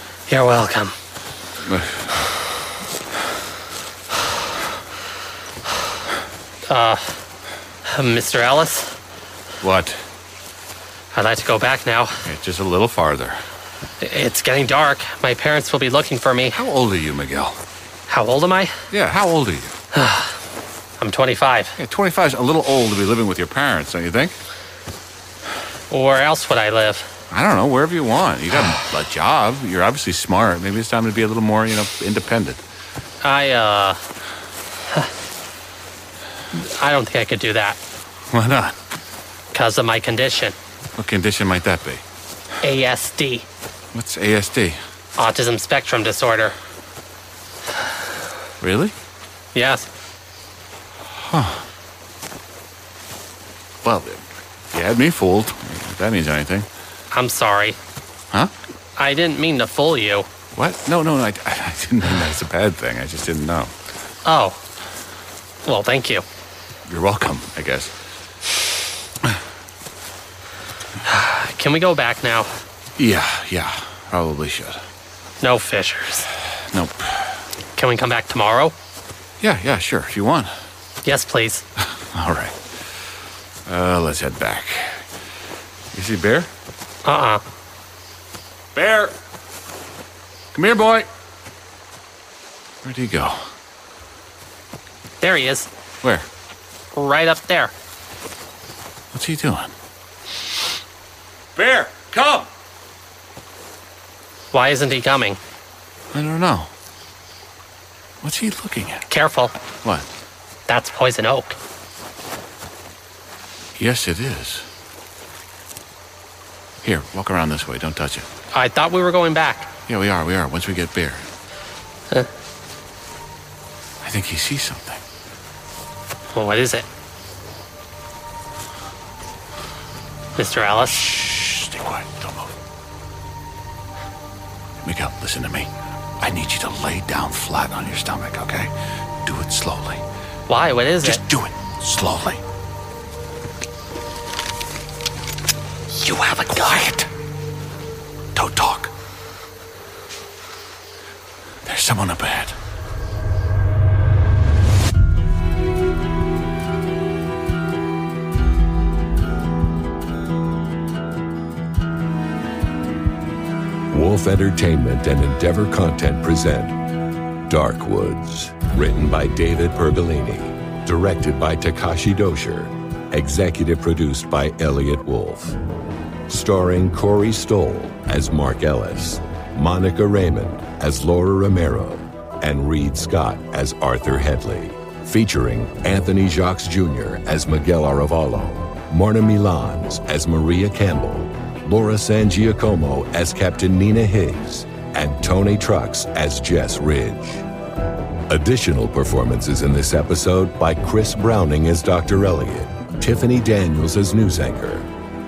You're welcome. Uh, Mr. Ellis, What? I'd like to go back now. Eh, Just a little farther. It's getting dark. My parents will be looking for me. How old are you, Miguel? How old am I? Yeah, how old are you? I'm 25. Yeah, 25 is a little old to be living with your parents, don't you think? Where else would I live? I don't know, wherever you want. You got a job. You're obviously smart. Maybe it's time to be a little more, you know, independent. I, uh. I don't think I could do that Why not? because of my condition What condition might that be? ASD, What's ASD? Autism Spectrum Disorder. Really? Yes. Huh. Well, you had me fooled. If that means anything. I'm sorry. Huh? I didn't mean to fool you. What? No, no, no. I, I didn't mean that's a bad thing. I just didn't know. Oh. Well, thank you. You're welcome, I guess. Can we go back now? Yeah, yeah. Probably should. No fissures. Nope. Can we come back tomorrow? Yeah, yeah, sure, if you want. Yes, please. All right. Uh, let's head back. You see Bear? Uh uh Bear! Come here, boy! Where'd he go? There he is, Where? right up there. What's he doing? Bear, come! Why isn't he coming? I don't know. What's he looking at? Careful, What? that's poison oak. Yes, it is. Here, walk around this way. Don't touch it. I thought we were going back. Yeah, we are. We are. Once we get Bear. Huh. I think he sees something. Well, what is it? Mr. Alice? Shh, stay quiet. Don't move. Miguel, listen to me. I need you to lay down flat on your stomach, okay? Do it slowly. Why? What is Just it? do it slowly. You have a quiet. Don't talk. There's someone up ahead. Wolf Entertainment and Endeavor Content present Dark Woods, written by David Pergolini, directed by Takashi Dosher, executive produced by Elliot Wolf. Starring Corey Stoll as Mark Ellis, Monica Raymond as Laura Romero, and Reed Scott as Arthur Headley. Featuring Anthony Jacques Jr. as Miguel Aravallo, Marta Milans as Maria Campbell, Laura San Giacomo as Captain Nina Higgs, and Tony Trucks as Jess Ridge. Additional performances in this episode by Chris Browning as Dr. Elliot, Tiffany Daniels as news anchor,